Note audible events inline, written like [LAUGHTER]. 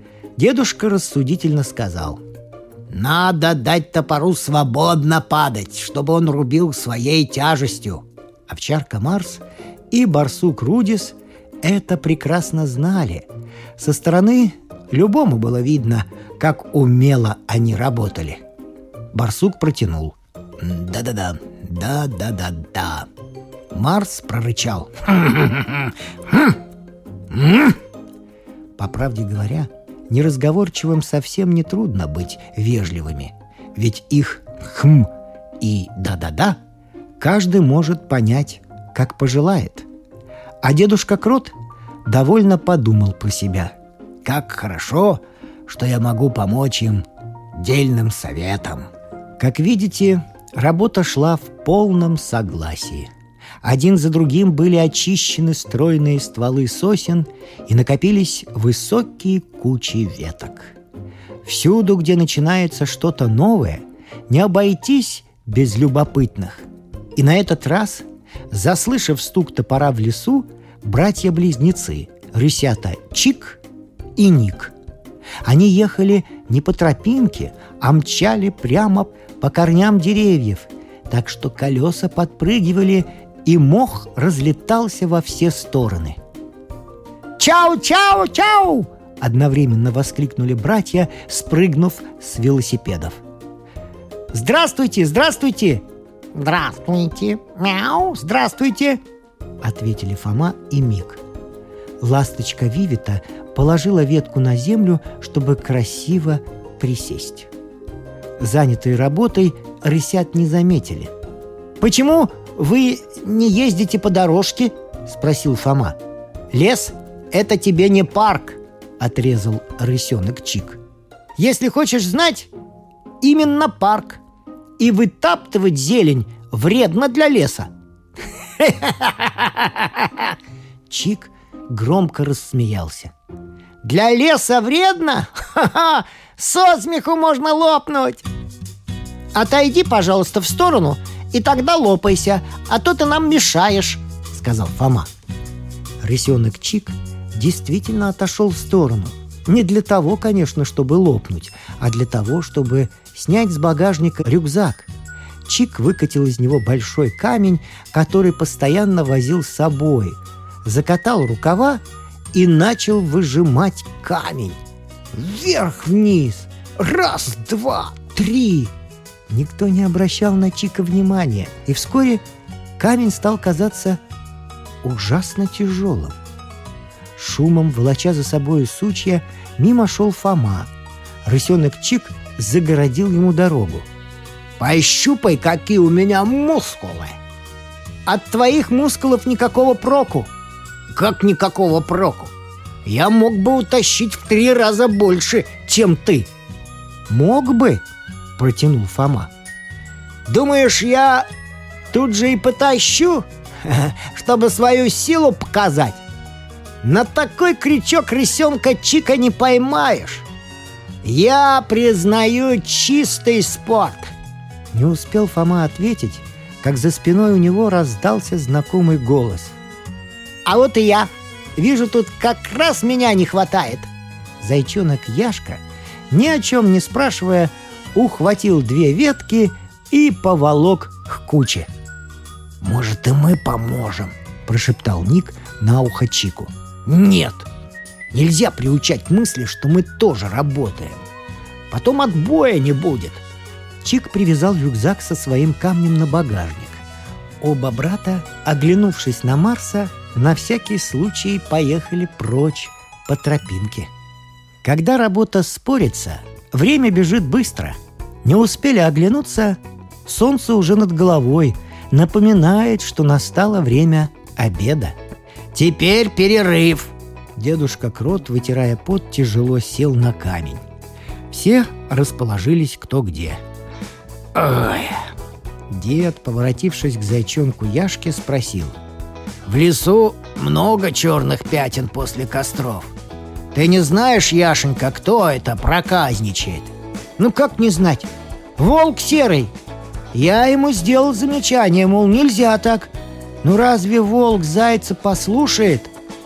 дедушка рассудительно сказал — надо дать топору свободно падать, чтобы он рубил своей тяжестью. Овчарка Марс и барсук Рудис это прекрасно знали. Со стороны любому было видно, как умело они работали. Барсук протянул. «Да-да-да, да-да-да-да». Марс прорычал. По правде говоря, неразговорчивым совсем не трудно быть вежливыми, ведь их «хм» и «да-да-да» каждый может понять, как пожелает. А дедушка Крот довольно подумал про себя. Как хорошо, что я могу помочь им дельным советом. Как видите, работа шла в полном согласии – один за другим были очищены стройные стволы сосен и накопились высокие кучи веток. Всюду, где начинается что-то новое, не обойтись без любопытных. И на этот раз, заслышав стук топора в лесу, братья-близнецы, рысята Чик и Ник. Они ехали не по тропинке, а мчали прямо по корням деревьев, так что колеса подпрыгивали и мох разлетался во все стороны. «Чау, чау, чау!» – одновременно воскликнули братья, спрыгнув с велосипедов. «Здравствуйте, здравствуйте!» Здравствуйте. Мяу, здравствуйте, ответили Фома и Мик. Ласточка Вивита положила ветку на землю, чтобы красиво присесть. Занятые работой, рысят не заметили. «Почему вы не ездите по дорожке?» – спросил Фома. «Лес – это тебе не парк», – отрезал рысенок Чик. «Если хочешь знать, именно парк. И вытаптывать зелень вредно для леса». [LAUGHS] Чик громко рассмеялся. «Для леса вредно? Ха-ха! Со смеху можно лопнуть!» «Отойди, пожалуйста, в сторону, и тогда лопайся, а то ты нам мешаешь», — сказал Фома. Рысенок Чик действительно отошел в сторону. Не для того, конечно, чтобы лопнуть, а для того, чтобы снять с багажника рюкзак. Чик выкатил из него большой камень, который постоянно возил с собой, закатал рукава и начал выжимать камень. Вверх-вниз. Раз, два, три. Никто не обращал на Чика внимания, и вскоре камень стал казаться ужасно тяжелым. Шумом, волоча за собой сучья, мимо шел Фома. Рысенок Чик загородил ему дорогу. «Пощупай, какие у меня мускулы!» «От твоих мускулов никакого проку!» «Как никакого проку? Я мог бы утащить в три раза больше, чем ты!» «Мог бы!» — протянул Фома. «Думаешь, я тут же и потащу?» [LAUGHS] чтобы свою силу показать. На такой крючок рысенка Чика не поймаешь. Я признаю чистый спорт. Не успел Фома ответить, как за спиной у него раздался знакомый голос. А вот и я. Вижу, тут как раз меня не хватает. Зайчонок Яшка, ни о чем не спрашивая, ухватил две ветки и поволок к куче. «Может, и мы поможем?» – прошептал Ник на ухо Чику. «Нет! Нельзя приучать мысли, что мы тоже работаем. Потом отбоя не будет!» Чик привязал рюкзак со своим камнем на багажник. Оба брата, оглянувшись на Марса, на всякий случай поехали прочь по тропинке. Когда работа спорится, время бежит быстро. Не успели оглянуться, солнце уже над головой – напоминает, что настало время обеда. «Теперь перерыв!» Дедушка Крот, вытирая пот, тяжело сел на камень. Все расположились кто где. «Ой!» Дед, поворотившись к зайчонку Яшке, спросил. «В лесу много черных пятен после костров. Ты не знаешь, Яшенька, кто это проказничает?» «Ну как не знать? Волк серый, я ему сделал замечание, мол, нельзя так. Ну разве волк зайца послушает?